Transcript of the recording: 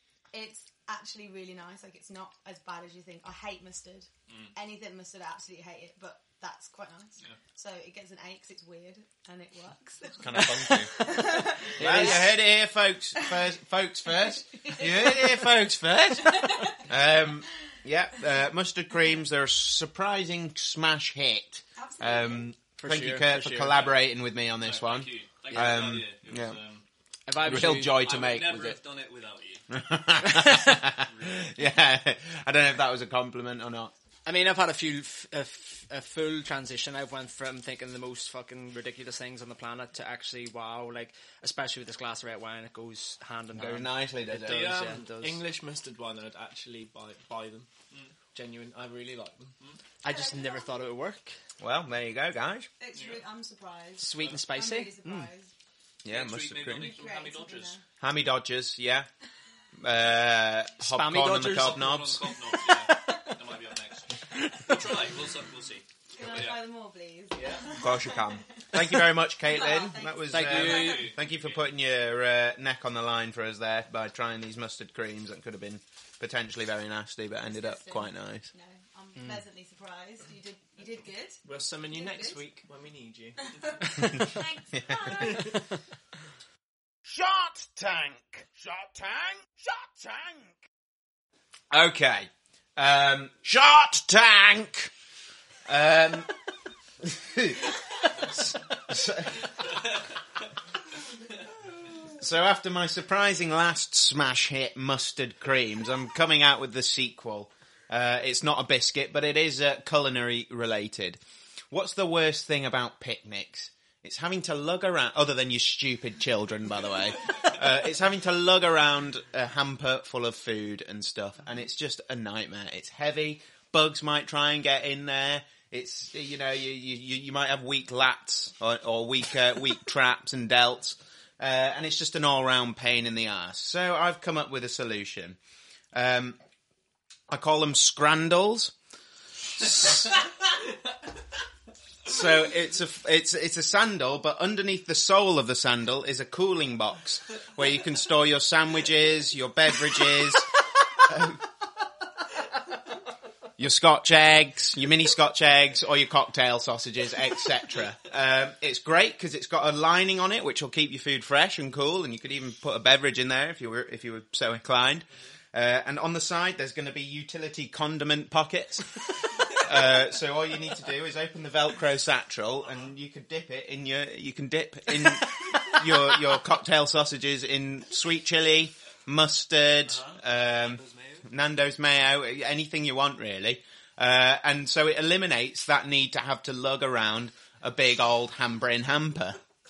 it's actually really nice. Like it's not as bad as you think. I hate mustard. Anything mustard, I absolutely hate it. But that's quite nice. So it gets an eight 'cause it's weird and it works. kind of funky. well, you heard it here, folks. First, folks first. You heard it here, folks first. Um, yeah, uh, mustard creams. They're a surprising smash hit. absolutely. Um, For thank you, sure, Kurt, for for, sure. collaborating with me on No, this thank one. you. Thank you for the Um, idea. It was, yeah. um, if I was Real you- joy I to would make never was have it? done it without you. yeah, I don't know if that was a compliment or not. I mean, I've had a few, f- a, f- a full transition. I've went from thinking the most fucking ridiculous things on the planet to actually, wow, like, especially with this glass of red wine, it goes hand in Goes hand. nicely, does It it? does. The Yeah, um, it does. English mustard one, I'd actually buy buy them. Mm. Genuine, I really like them. I just never thought it would work. Well, there you go, guys. it's re- I'm surprised. Sweet and I'm really spicy. Mm. surprised. Yeah, Next week, mustard maybe I'll cream. do some hammy Creative dodgers. dinner. Hammy dodgers, yeah. Uh, Spammy popcorn on the dodgers. cob knobs. Cob knobs, yeah. That might be up next. We'll try. We'll, see- we'll see. Can I Yeah. try them all, please? Of course you can. Thank you very much, Oh, Caitlin. thanks. that was. Thank um, you. Thank you. Thank you for putting your uh, neck on the line for us there by trying these mustard creams that could have been potentially very nasty, but ended up Disgusting. quite nice. No, I'm pleasantly surprised. You did, you did good. We'll summon you Yeah, next good. week when we need you. Thanks. Bye. Shot Tank. Shot Tank. Shot Tank. Okay. Um, Shot Tank. Um. so, so after my surprising last smash hit, Mustard Creams, I'm coming out with the sequel. Uh, it's not a biscuit, but it is uh, culinary related. What's the worst thing about picnics? It's having to lug around, other than your stupid children, by the way. uh, it's having to lug around a hamper full of food and stuff, and it's just a nightmare. It's heavy. Bugs might try and get in there. It's you know you you, you you might have weak lats or, or weak uh, weak traps and delts, uh, and it's just an all round pain in the ass. So I've come up with a solution. Um, I call them scrandles. So it's a it's it's a sandal, but underneath the sole of the sandal is a cooling box where you can store your sandwiches, your beverages, um, your Scotch eggs, your mini Scotch eggs, or your cocktail sausages, etc. Um, it's great because it's got a lining on it which will keep your food fresh and cool, and you could even put a beverage in there if you were if you were so inclined. Uh, and on the side, there's going to be utility condiment pockets. Uh, so all you need to do is open the Velcro satchel, and you could dip it in your. You can dip in your your cocktail sausages in sweet chili, mustard, um, Nando's mayo, anything you want really. Uh, and so it eliminates that need to have to lug around a big old hamper in hamper.